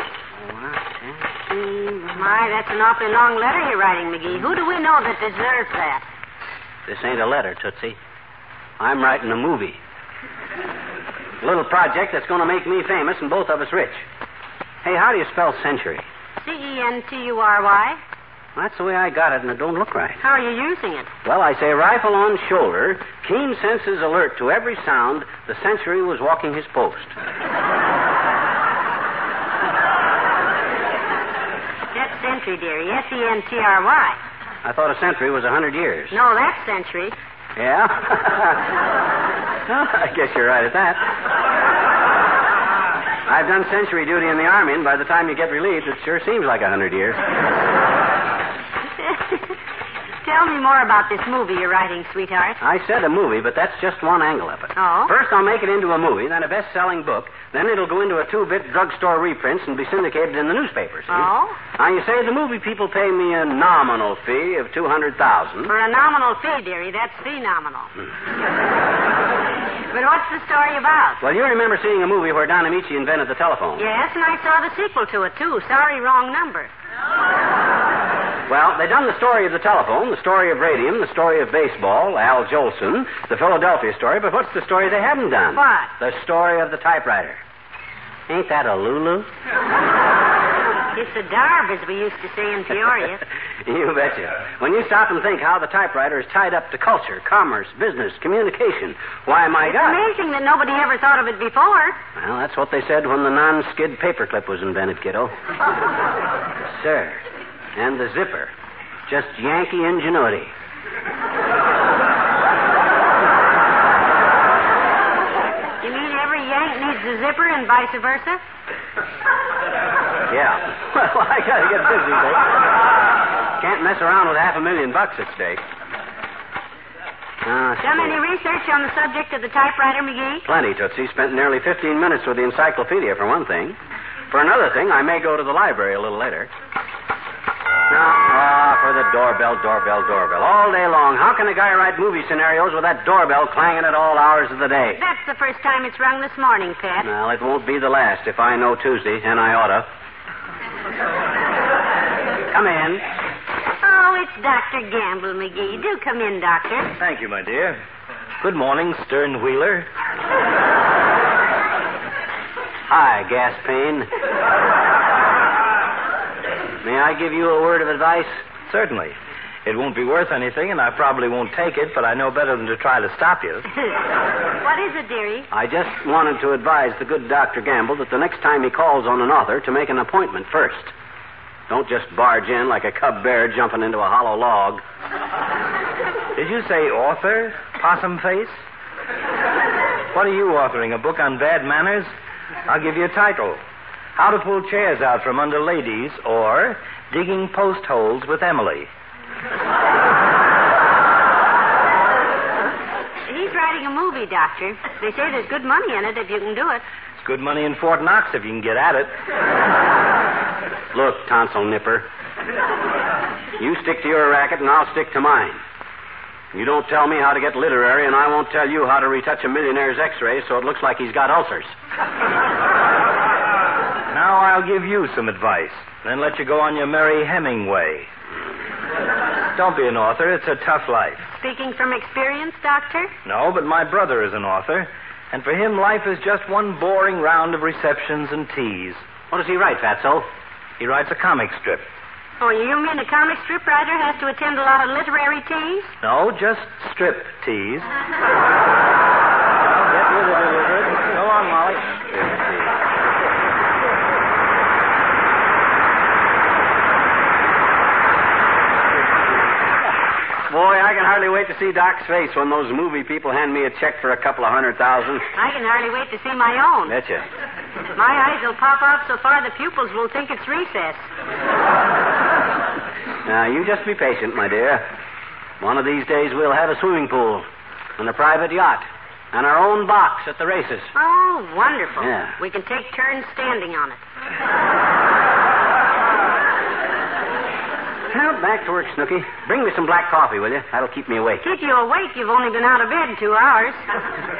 My, that's an awfully long letter you're writing, McGee. Who do we know that deserves that? This ain't a letter, Tootsie. I'm writing a movie. A little project that's going to make me famous and both of us rich. Hey, how do you spell century? C E N T U R Y. That's the way I got it, and it don't look right. How are you using it? Well, I say rifle on shoulder, keen senses alert to every sound. The century was walking his post. That's century, dearie. S E N T R Y. I thought a century was a hundred years. No, that's century. Yeah? I guess you're right at that. I've done century duty in the Army, and by the time you get relieved, it sure seems like a hundred years. Tell me more about this movie you're writing, sweetheart. I said a movie, but that's just one angle of it. Oh? First, I'll make it into a movie, then a best-selling book, then it'll go into a two-bit drugstore reprints and be syndicated in the newspapers. see? Oh? Now, you say the movie people pay me a nominal fee of two hundred thousand. For a nominal fee, dearie, that's phenomenal. Hmm. but what's the story about? Well, you remember seeing a movie where Don Ameche invented the telephone. Yes, and I saw the sequel to it, too. Sorry, wrong number. Well, they've done the story of the telephone, the story of radium, the story of baseball, Al Jolson, the Philadelphia story, but what's the story they haven't done? What? The story of the typewriter. Ain't that a Lulu? It's a darb, as we used to say in Peoria. you betcha. When you stop and think how the typewriter is tied up to culture, commerce, business, communication, why, my It's God. amazing that nobody ever thought of it before. Well, that's what they said when the non-skid paperclip was invented, kiddo. Sir. And the zipper. Just Yankee ingenuity. You mean every Yank needs a zipper and vice versa? Yeah. Well, I gotta get busy, Dick. Can't mess around with half a million bucks at stake. Ah, Done any research on the subject of the typewriter, McGee? Plenty, Tootsie. Spent nearly 15 minutes with the encyclopedia, for one thing. For another thing, I may go to the library a little later. Now, ah, for the doorbell, doorbell, doorbell. All day long. How can a guy write movie scenarios with that doorbell clanging at all hours of the day? That's the first time it's rung this morning, Pat. Well, it won't be the last if I know Tuesday, and I oughta. Come in. Oh, it's Dr. Gamble, McGee. Do come in, Doctor. Thank you, my dear. Good morning, Stern Wheeler. Hi, Gas Payne. May I give you a word of advice? Certainly. It won't be worth anything, and I probably won't take it, but I know better than to try to stop you. what is it, dearie? I just wanted to advise the good Dr. Gamble that the next time he calls on an author to make an appointment first. Don't just barge in like a cub bear jumping into a hollow log. Did you say author? Possum face? What are you authoring? A book on bad manners? I'll give you a title How to Pull Chairs Out from Under Ladies, or Digging Post Holes with Emily. He's writing a movie, Doctor. They say there's good money in it if you can do it. It's good money in Fort Knox if you can get at it. Look, tonsil nipper. You stick to your racket, and I'll stick to mine. You don't tell me how to get literary, and I won't tell you how to retouch a millionaire's x-ray so it looks like he's got ulcers. Now I'll give you some advice, then let you go on your merry Hemingway. Don't be an author. It's a tough life. Speaking from experience, Doctor? No, but my brother is an author, and for him, life is just one boring round of receptions and teas. What does he write, Fatso? He writes a comic strip. Oh, you mean a comic strip writer has to attend a lot of literary teas? No, just strip teas. Well, get with it, Elizabeth. Go on, Molly. Boy, I can hardly wait to see Doc's face when those movie people hand me a check for a couple of hundred thousand. I can hardly wait to see my own. Betcha. My eyes will pop out so far the pupils will think it's recess. Now, you just be patient, my dear. One of these days we'll have a swimming pool and a private yacht and our own box at the races. Oh, wonderful. Yeah. We can take turns standing on it. Well, back to work, Snooky. Bring me some black coffee, will you? That'll keep me awake. Keep you awake. You've only been out of bed two hours.